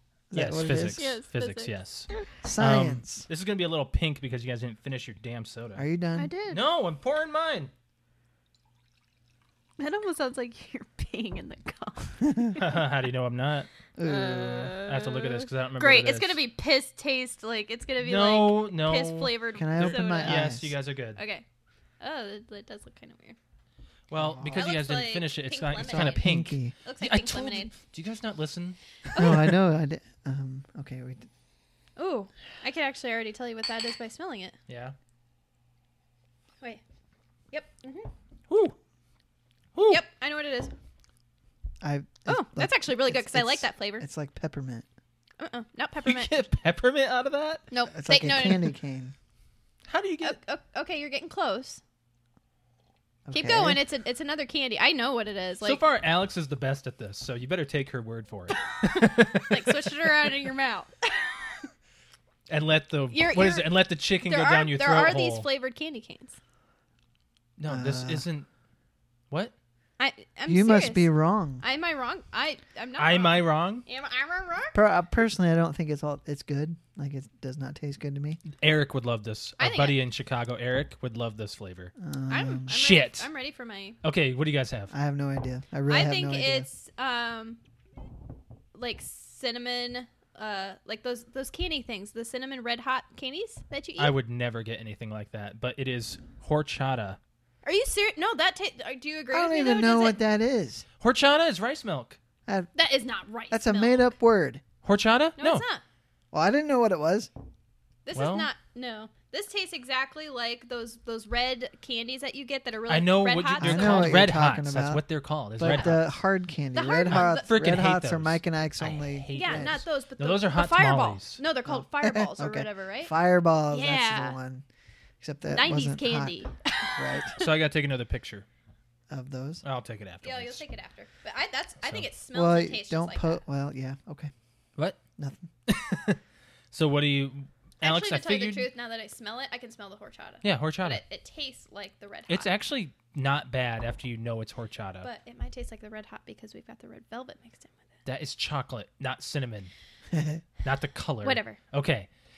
Is that Yes, what it is? physics. Yes, physics, physics. yes. Um, Science. this is going to be a little pink because you guys didn't finish your damn soda. Are you done? I did. No, I'm pouring mine. That almost sounds like you're. pee- being in the car. How do you know I'm not? Ugh. I have to look at this because I don't remember. Great. what it It's gonna is. be piss taste. Like it's gonna be like no, no. piss flavored. Can I open soda. my Yes, eyes. you guys are good. Okay. Oh, that, that does look kind of weird. Well, Aw. because That you guys looks didn't like finish it, it's, pink ki- it's kind lemonade. of pink. Pinky. It looks like I pink told you- lemonade. Do you guys not listen? No, I know. I did. Um, okay, we. Ooh, I could actually already tell you what that is by smelling it. Yeah. Wait. Yep. hmm Woo. Woo. Yep. I know what it is. I. it's Oh, like- that's actually really good it's- because I like it's- that flavor. It's like peppermint. Uh-uh, not You peppermint. get peppermint out of that? Nope. It's They- like no, a no, no. candy cane. How do you get? O- o- okay, you're getting close. Keep Okay. going. It's a, it's another candy. I know what it is. Like so far, Alex is the best at this, so you better take her word for it, like swish it around in your mouth. and let the what is You're- you're- it? And let the chicken there go are down your there throat are hole. these flavored candy canes. no, this Uh, isn't. What? I I'm you serious. must be wrong. Am I wrong? I I'm not. Am wrong. I wrong? Am I wrong? Per- uh, personally, I don't think it's all. It's good. Like it does not taste good to me. Eric would love this. I Our think buddy in Chicago, Eric, would love this flavor. Um, I'm, I'm Shit. Ready, I'm ready for my. Okay, what do you guys have? I have no idea. I really I have think no idea. it's um like cinnamon. Uh, like those those candy things, the cinnamon red hot candies that you eat. I would never get anything like that, but it is horchata. Are you serious? No, that ta- uh, do you agree? I don't with me, even though? know Does what it- that is. Horchata is rice milk. That- that is. Not right. that's a made-up word. Horchata? No, it's not. Well, I didn't know what it was. This Well- is not. No, this tastes exactly like those those red candies that you get that are really. I know red what you, hot. they're I know called. what you're red hots. talking That's about. what they're called. Is red But hots. the hard candy, The red hard- hots, I freaking red hate hots are those. Mike and Ike's I only. hate Yeah, those. not those, but No, the, those are the hot fireballs. tamales. No, they're called fireballs or whatever, right? Fireballs. That's Yeah. the one. Except that Nineties wasn't candy. hot, right? So I gotta take another picture. Of those. I'll take it after. yeah, you'll take it after. But I that's I think So- it smells well, and tastes don't just put. like that. Well, yeah. Okay. What? Nothing. So what do you, Alex? actually, to I tell figured. you the truth, now that I smell it, I can smell the horchata. Yeah, But horchata. it, it tastes like the red hot. it's actually not bad after you know it's horchata. but it might taste like the red hot because we've got the red velvet mixed in with it. that is chocolate, not cinnamon, not the color. Whatever. Okay.